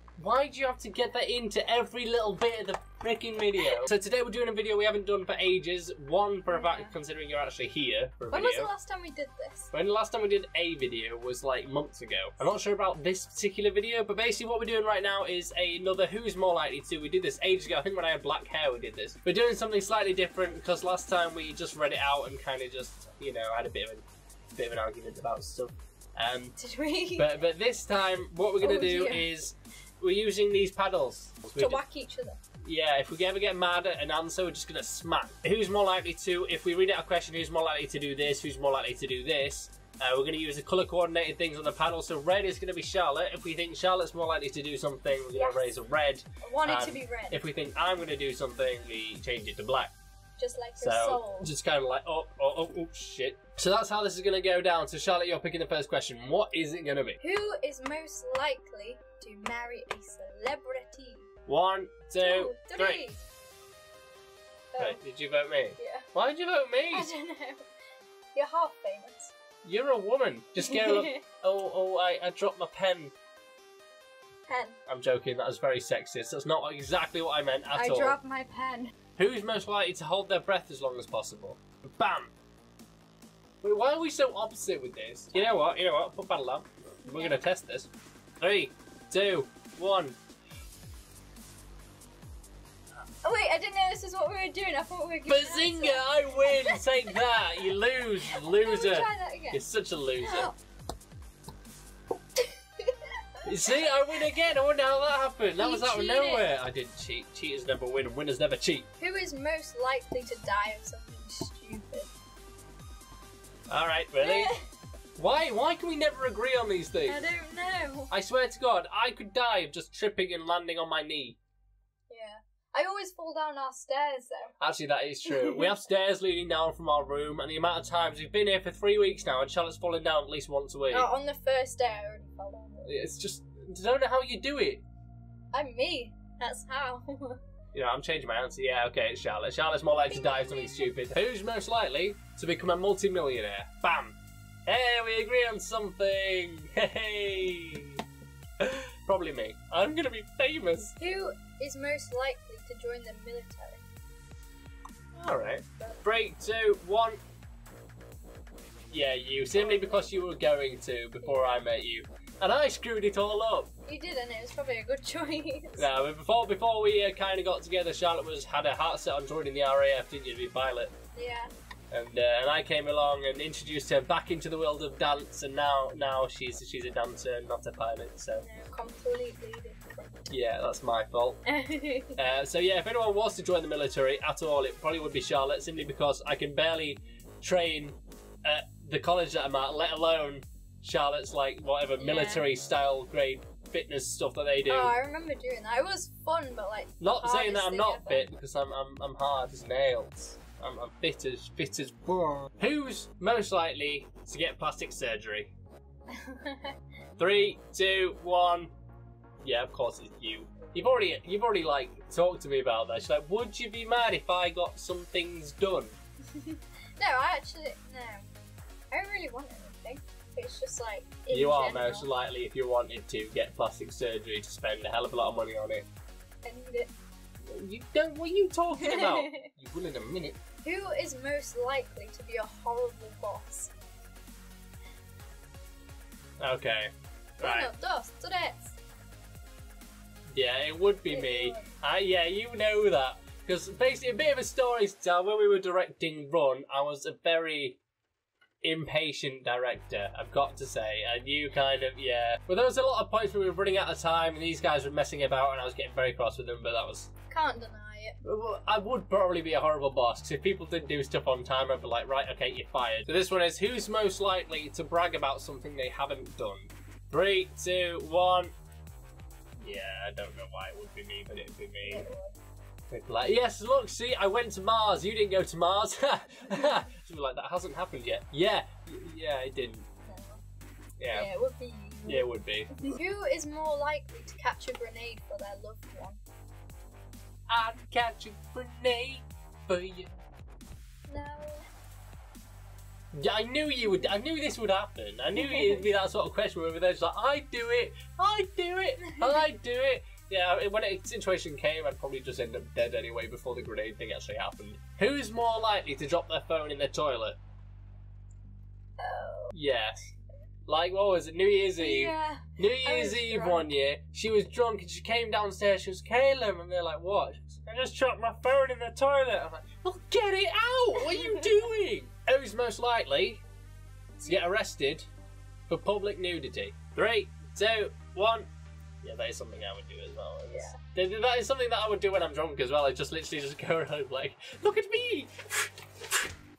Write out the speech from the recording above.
Why do you have to get that into every little bit of the freaking video? so today we're doing a video we haven't done for ages. One, for a Yeah. fact, considering you're actually here for a When was the last time we did this? When the last time we did a video was like months ago. I'm not sure about this particular video, but basically what we're doing right now is another Who's More Likely To. We did this ages ago. I think when I had black hair we did this. We're doing something slightly different because last time we just read it out and kind of just, you know, had a bit of, a, bit of an argument about stuff. Um, Did we? but but this time what we're going to Oh, do dear. is we're using these paddles. to whack each other. Yeah, if we ever get mad at an answer, we're just gonna smack. Who's more likely to, if we read out a question, who's more likely to do this, who's more likely to do this, uh, we're gonna use the colour coordinated things on the paddle. So red is gonna be Charlotte. If we think Charlotte's more likely to do something, we're gonna Yes. raise a red. I want it Um, to be red, If we think I'm gonna do something, we change it to black. Just like your So soul. just kind of like, oh, oh, oh, oh, shit. So that's how this is gonna go down. So Charlotte, you're picking the first question. What is it gonna be? Who is most likely to marry a celebrity? One, two, Two, three. three. Oh, did you vote me? yeah. Why did you vote me? I don't know. You're half famous. You're a woman. Just get go. oh, oh, I, I dropped my pen. pen. I'm joking. That was very sexist. That's not exactly what I meant at I all. dropped my pen. Who's most likely to hold their breath as long as possible? Bam. Wait, why are we so opposite with this? You know what? You know what? Put battle down. We're Yeah. gonna test this. Three, two, one. Oh wait, I didn't know this is what we were doing. I thought we were giving Bazinga! I win. Take that. You lose, loser. try that again? You're such a loser. Oh. You See, I win again. Oh, I wonder how that happened. That You was out of cheated. nowhere. I didn't cheat. Cheaters never win, and winners never cheat. Who is most likely to die of something stupid? All right, really? Why? Why can we never agree on these things? I things? don't know. I swear to God, I could die of just tripping and landing on my knee. Yeah. I always fall down our stairs though. Actually, that is true. we have stairs leading down from our room, and the amount of times we've been here for three weeks now, and Charlotte's fallen down at least once a week. Oh, on the first day I already fell down. It's just I don't know how you do it. I'm me. That's how. You know, I'm changing my answer. Yeah, okay, it's Charlotte. Charlotte's more likely to die of something stupid. Who's most likely to become a multi-millionaire? Bam! Hey, we agree on something! Hey! Probably me. I'm gonna be famous. Who is most likely to join the military? Alright. Break two, one. Yeah, you. Simply because you were going to before I met you. And I screwed it all up. You did, and it was probably a good choice. No, but before before we uh, kind of got together, Charlotte was had her heart set on joining the RAF, didn't you, to be a pilot? Yeah. And uh, and I came along and introduced her back into the world of dance, and now now she's she's a dancer, not a pilot. So No, completely different. yeah, that's my fault. Uh, so yeah, if anyone was to join the military at all, it probably would be Charlotte, simply because I can barely train at the college that I'm at, let alone Charlotte's like whatever military style grade fitness stuff that they do. oh, I remember doing that. It was fun, but like. not saying that I'm not ever. fit because I'm I'm, I'm hard as nails. I'm, I'm fit as fit as. Who's most likely to get plastic surgery? Three, two, one. Yeah, of course it's you. You've already you've already like talked to me about that. She's like, would you be mad if I got some things done? no, I actually no. I don't really want anything. It's just like. You are general, most likely if you wanted to get plastic surgery to spend a hell of a lot of money on it. I need it. You don't. What are you talking about? you will in a minute. Who is most likely to be a horrible boss? Okay. Right. Uno, dos, tres. Yeah, it would be It me. would. Uh, yeah, you know that. Because basically, a bit of a story to tell. When we were directing Run, I was a very impatient director, I've got to say. And you kind of, yeah. Well, there was a lot of points where we were running out of time, and these guys were messing about, and I was getting very cross with them, but that was. Can't deny it. Well, I would probably be a horrible boss, because if people didn't do stuff on time, I'd be like, right, okay, you're fired. So this one is who's most likely to brag about something they haven't done? Three, two, one. Yeah, I don't know why it would be me, but it'd be me. Like, yes, look, see, I went to Mars. You didn't go to Mars. Be like, that hasn't happened yet. Yeah, yeah, it didn't. Yeah, Yeah, it would be. yeah, it would be. Who is more likely to catch a grenade for their loved one? I'd catch a grenade for you. No. Yeah, I knew you would. I knew this would happen. I knew it'd be that sort of question where they're just like, "I do it, I do it, I do it." Yeah, when a situation came, I'd probably just end up dead anyway before the grenade thing actually happened. Who's more likely to drop their phone in their toilet? Oh. Yes. Like what was it? New Year's Eve. Yeah. New Year's Eve drunk. one year, she was drunk and she came downstairs. She was Caleb, and they're like, "What?" Goes, I just chucked my phone in the toilet. I'm like, "Well, get it out! What are you doing?" Who's most likely to get arrested for public nudity? Three, two, one. Yeah, that is something I would do as well. It's- Th- That is something that I would do when I'm drunk as well. I just literally just go around like, "Look at me!